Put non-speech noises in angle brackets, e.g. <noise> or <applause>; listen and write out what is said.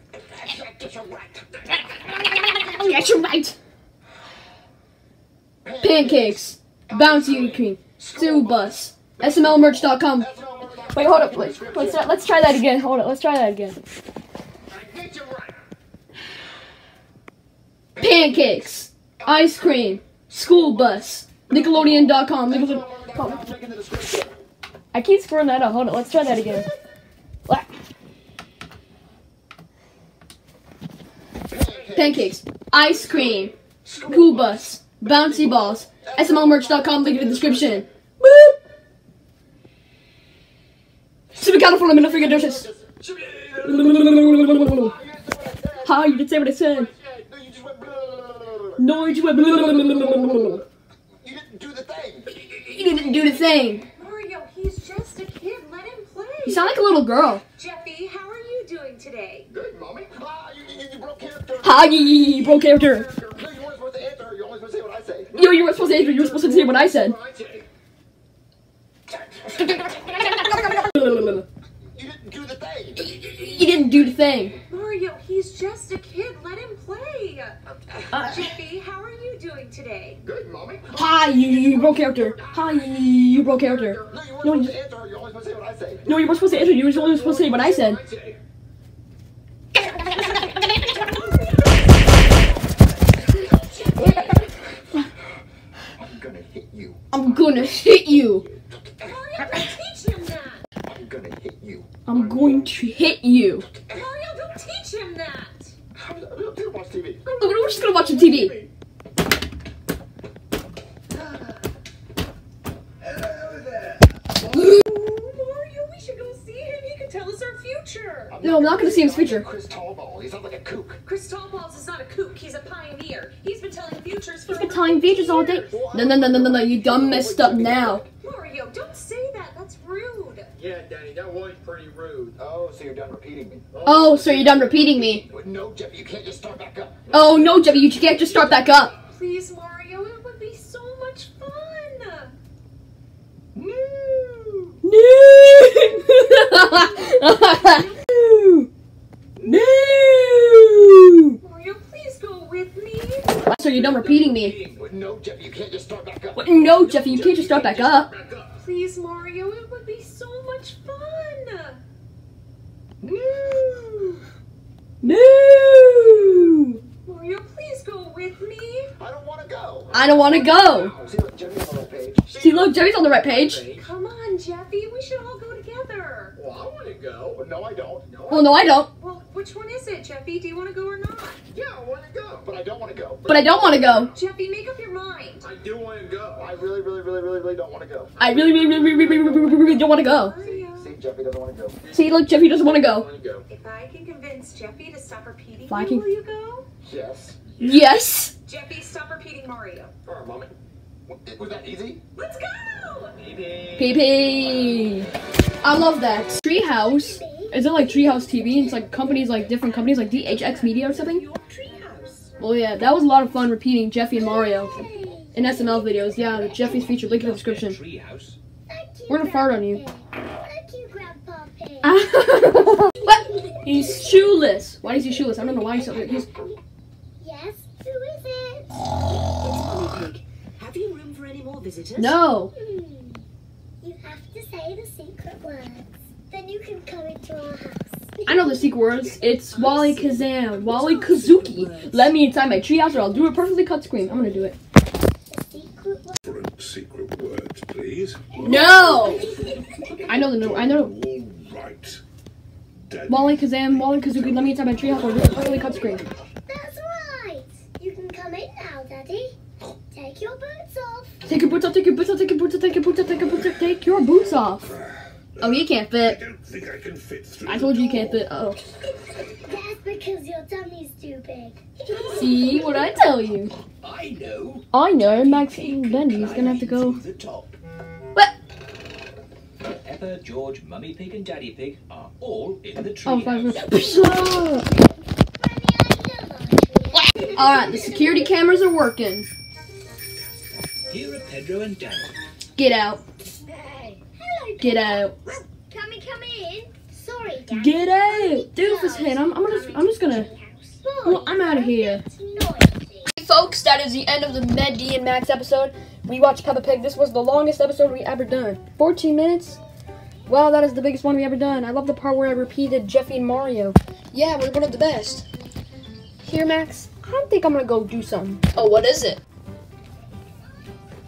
Get your right. Oh, yes, you're right. Pancakes, bounty cream, stew bus, smlmerch.com. That's not what I'm- Wait, hold up. Wait, let's try, let's try that again. Hold up. Let's try that again. Get your right. Pancakes, ice cream, school bus, Nickelodeon.com. Nickelodeon. I'm making the description. I keep screwing that up. Hold on. Let's try that again. Pancakes, ice cream, school bus, bouncy balls, smlmerch.com. Link in the description. Boop. Super California, figure dishes. Ha! You didn't say what I said. No, you just went. blah, blah, blah, blah, blah. No, you didn't do the thing. You didn't do the thing. Mario, he's just a kid. Let him play. You sound like a little girl. Jeffy, how are you doing today? Good, mommy. Ah, you, you, you broke character. Ha! You, you, you broke character. No, you weren't supposed to answer her. You're only supposed to say what You, you were supposed to answer. You were supposed to say what I said. What I say. You didn't do the thing. You didn't do the thing. Mario, he's just a kid. Let him play. Uh, Jeffy, how are you doing today? Good, mommy. Hi, you, you broke character. Hi, you broke character. No, you weren't No, supposed you- to answer. You're only supposed to say what I say. No, you weren't supposed to answer. You were only supposed to say what I said. I'm gonna hit you. I'm gonna hit you. Don't teach him that. I'm gonna hit you. I'm going to hit you. Mario, don't teach him that. I'm I'm gonna watch TV. We're just gonna watch some TV. Ooh, Mario, we should go see him. He could tell us our future. No, I'm not gonna see his future. Chris Tallball. He sounds like a kook. Chris Tallballs is not a kook. He's a pioneer. He's He's been over telling 50 features all day. No, no, no, no, no, no. You done messed up now. Mario, don't say that. That's rude. Yeah, Danny, that was pretty rude. Oh, so you're done repeating me. Oh, so you're done repeating me. No, Jeff, you can't just start back up. Oh no, Jeffy, you can't just start back up. Please, Mario, it would be so much fun. No. No. no. Mario, please go with me. So you're done repeating me. No, Jeff, you can't just start back up. No, Jeffy, you can't just start back up. Please, Mario, it would be so much fun. No. No. Mario, please go with me. I don't want to go. I don't want to go. See, look, Jeffy's on the right page. See, look, Jeffy's on the right page. Come on, Jeffy. We should all go together. Well, I want to go. No, I don't. No. Well, no, I don't. Well, which one is it, Jeffy? Do you want to go or not? Yeah, I want to go. But I don't want to go. But I don't want to go. Jeffy, make up your mind. I do want to go. I really, really, really, really, really don't want to go. I really, really, really, really, really, really, really don't want to go. Mario. See, Jeffy doesn't want to go. See, look, Jeffy doesn't want to go. want to go. If I can convince Jeffy to stop repeating If I you, can- will you go? Yes. Yes. Jeffy, stop repeating Mario. All right, mommy. Was that easy? Let's go! PP. I love that. Treehouse. Is it like Treehouse TV? It's like companies like different companies like DHX Media or something. Your. Well, yeah, that was a lot of fun repeating Jeffy and Mario in SML videos. Yeah, Jeffy's featured. Link in the description. Treehouse. Thank you, We're gonna fart on you. Thank you, Grandpa Pig. <laughs> what? He's shoeless. Why is he shoeless? I don't know why he's so. He's. Yes, who is it? Have you room for any more visitors? No. Hmm. You have to say the secret words. Then you can come into our house. I know the secret words. It's Wally Kazam, Wally Kazuki. Let me inside my treehouse, or I'll do a perfectly cut scream. I'm gonna do it. The secret words. Different secret words, please. No. I know the. no- I know. All right. Wally Kazam, Wally Kazuki. Let me inside my treehouse, or do a perfectly cut scream. That's right. You can come in now, Daddy. Take your boots off. Take your boots off. Take your boots off. Take your boots off. Take your boots off. Take your boots off. Take your boots off. Oh, you can't fit. I fit. don't think I can fit through. I told you you can't fit. Oh. That's because your tummy's too big. See what I tell you? I know. I know. Max Bendy's gonna have to go. The top. What? Peppa, George, Mummy Pig, and Daddy Pig are all in the tree. Oh, five minutes. Mommy, I love our tree. All right, the security cameras are working. Here are Pedro and Danny. Get out. Hello, Get out. Can we come in? Sorry, Dad. Get out. Doofus head. I'm, I'm gonna. I'm just gonna. Well, I'm out of here. Hey. Folks, that is the end of the Med D and Max episode. We watched Peppa Pig. This was the longest episode we ever done. 14 minutes. Wow, that is the biggest one we ever done. I love the part where I repeated Jeffy and Mario. Yeah, we're one of the best. Here, Max. I don't think I'm gonna go do something. Oh, what is it?